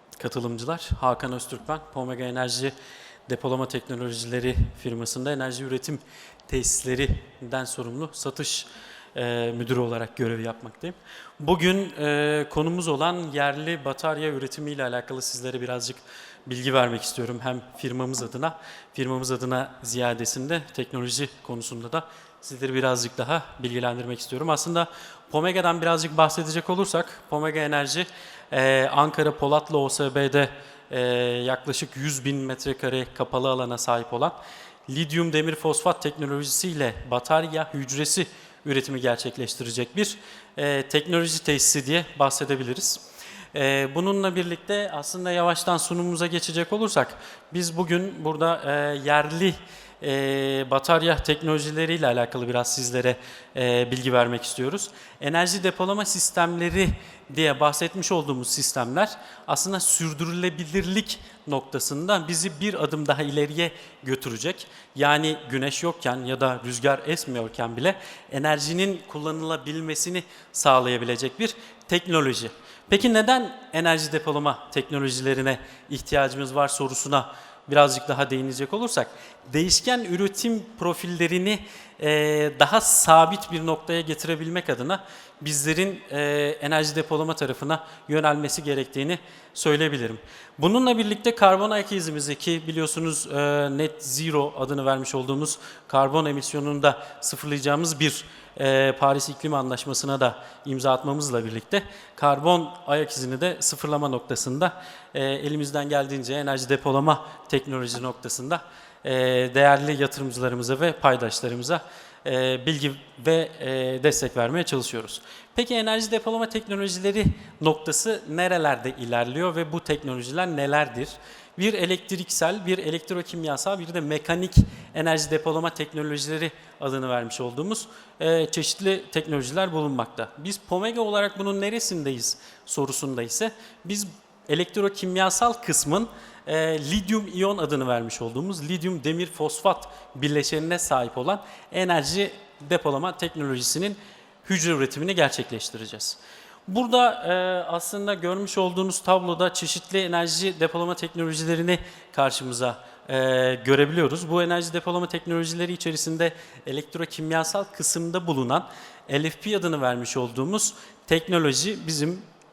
katılımcılar. Hakan Öztürk ben. Pomega Enerji Depolama Teknolojileri firmasında enerji üretim tesislerinden sorumlu satış eee, müdürü olarak görev yapmaktayım. Bugün eee, konumuz olan yerli batarya üretimi ile alakalı sizlere birazcık bilgi vermek istiyorum. Hem firmamız adına, firmamız adına ziyadesinde teknoloji konusunda da sizleri birazcık daha bilgilendirmek istiyorum. Aslında Pomega'dan birazcık bahsedecek olursak, Pomega Enerji e, Ankara Polatlı OSB'de e, yaklaşık 100 bin metrekare kapalı alana sahip olan lityum demir fosfat teknolojisiyle batarya hücresi üretimi gerçekleştirecek bir e, teknoloji tesisi diye bahsedebiliriz. Ee, Bununla birlikte aslında yavaştan sunumumuza geçecek olursak biz bugün burada e, yerli e, batarya teknolojileriyle alakalı biraz sizlere e, bilgi vermek istiyoruz. Enerji depolama sistemleri diye bahsetmiş olduğumuz sistemler aslında sürdürülebilirlik noktasında bizi bir adım daha ileriye götürecek. Yani güneş yokken ya da rüzgar esmiyorken bile enerjinin kullanılabilmesini sağlayabilecek bir teknoloji. Peki neden enerji depolama teknolojilerine ihtiyacımız var sorusuna birazcık daha değinecek olursak, değişken üretim profillerini daha sabit bir noktaya getirebilmek adına bizlerin eee, enerji depolama tarafına yönelmesi gerektiğini söyleyebilirim. Bununla birlikte karbon ayak izimizi ki biliyorsunuz eee, net zero adını vermiş olduğumuz karbon emisyonunu da sıfırlayacağımız bir e, Paris İklim Anlaşması'na da imza atmamızla birlikte karbon ayak izini de sıfırlama noktasında e, elimizden geldiğince enerji depolama teknoloji noktasında e, değerli yatırımcılarımıza ve paydaşlarımıza e, bilgi ve e, destek vermeye çalışıyoruz. Peki enerji depolama teknolojileri noktası nerelerde ilerliyor ve bu teknolojiler nelerdir? Bir elektriksel, bir elektrokimyasal, bir de mekanik enerji depolama teknolojileri adını vermiş olduğumuz e, çeşitli teknolojiler bulunmakta. Biz Pomega olarak bunun neresindeyiz sorusunda ise biz elektrokimyasal kısmın e, lityum iyon adını vermiş olduğumuz lityum demir fosfat bileşenine sahip olan enerji depolama teknolojisinin hücre üretimini gerçekleştireceğiz. Burada e, aslında görmüş olduğunuz tabloda çeşitli enerji depolama teknolojilerini karşımıza e, görebiliyoruz. Bu enerji depolama teknolojileri içerisinde elektrokimyasal kısımda bulunan LFP adını vermiş olduğumuz teknoloji bizim